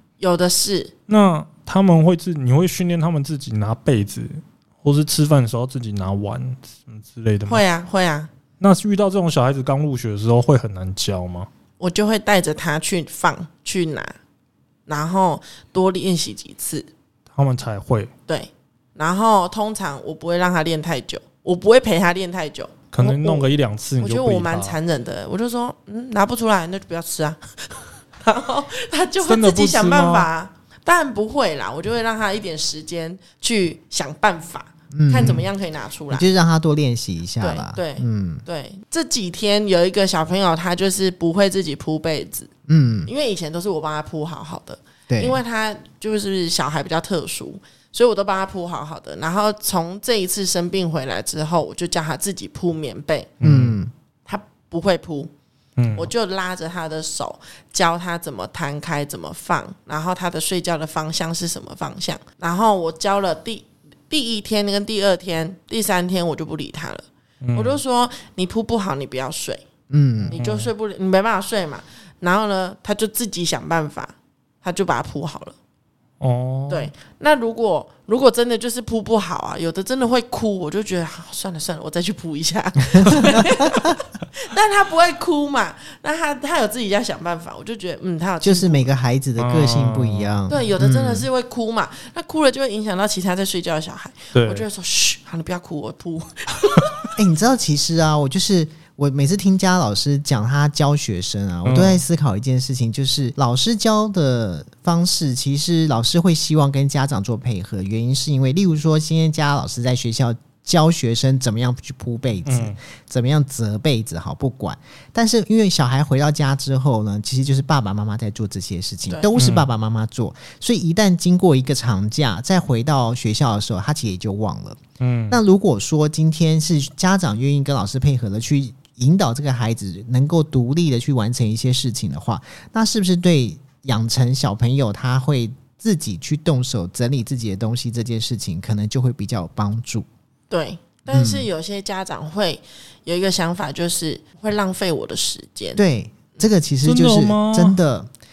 有的是，那他们会自，你会训练他们自己拿被子，或是吃饭的时候自己拿碗什么之类的吗？会啊会啊，那遇到这种小孩子刚入学的时候，会很难教吗？我就会带着他去放去拿，然后多练习几次，他们才会，对，然后通常我不会让他练太久，我不会陪他练太久，可能弄个一两次你我就觉得不理我蛮他残忍的，我就说，嗯，拿不出来那就不要吃啊， 然后他就会真的自不己吃想办吗法啊。当然不会啦，我就会让他一点时间去想办法，嗯，看怎么样可以拿出你来。就让他多练习一下对啦。对嗯对，这几天有一个小朋友，他就是不会自己铺被子，嗯，因为以前都是我帮他铺好好的，对，因为他就是小孩比较特殊，所以我都帮他铺好好的。然后从这一次生病回来之后，我就叫他自己铺棉被，嗯他不会铺，嗯，我就拉着他的手，教他怎么摊开、怎么放，然后他的睡觉的方向是什么方向。然后我教了第第一天跟第二天、第三天，我就不理他了。我就说你铺不好，你不要睡，嗯，你就睡不了，你没办法睡嘛。然后呢，他就自己想办法，他就把它铺好了。哦，对，那如果如果真的就是铺不好啊，有的真的会哭，我就觉得、啊、算了算了，我再去铺一下。 但他不会哭嘛？那他他有自己要想办法，我就觉得嗯，他有就进是嗯步每个孩子的个性不一样。对，有的真的是会哭嘛，那哭了就会影响到其他在睡觉的小孩。对，我就会说嘘，好，你不要哭，我铺。哎、你知道其实啊，我就是我每次听佳老师讲他教学生嗯啊，我都在思考一件事情，就是老师教的方式，其实老师会希望跟家长做配合，原因是因为，例如说，今天佳老师在学校。教学生怎么样去铺被子，嗯怎么样折被子，好不管。但是因为小孩回到家之后呢，其实就是爸爸妈妈在做这些事情，对都是嗯爸爸妈妈做。所以一旦经过一个长假，再回到学校的时候，他其实也就忘了。嗯，那如果说今天是家长愿意跟老师配合的去引导这个孩子能够独立的去完成一些事情的话，那是不是对养成小朋友他会自己去动手整理自己的东西这件事情，可能就会比较有帮助？对，但嗯是有些家长会有一个想法，就是会浪费我的时间。对，这个其实就是真的吗真的，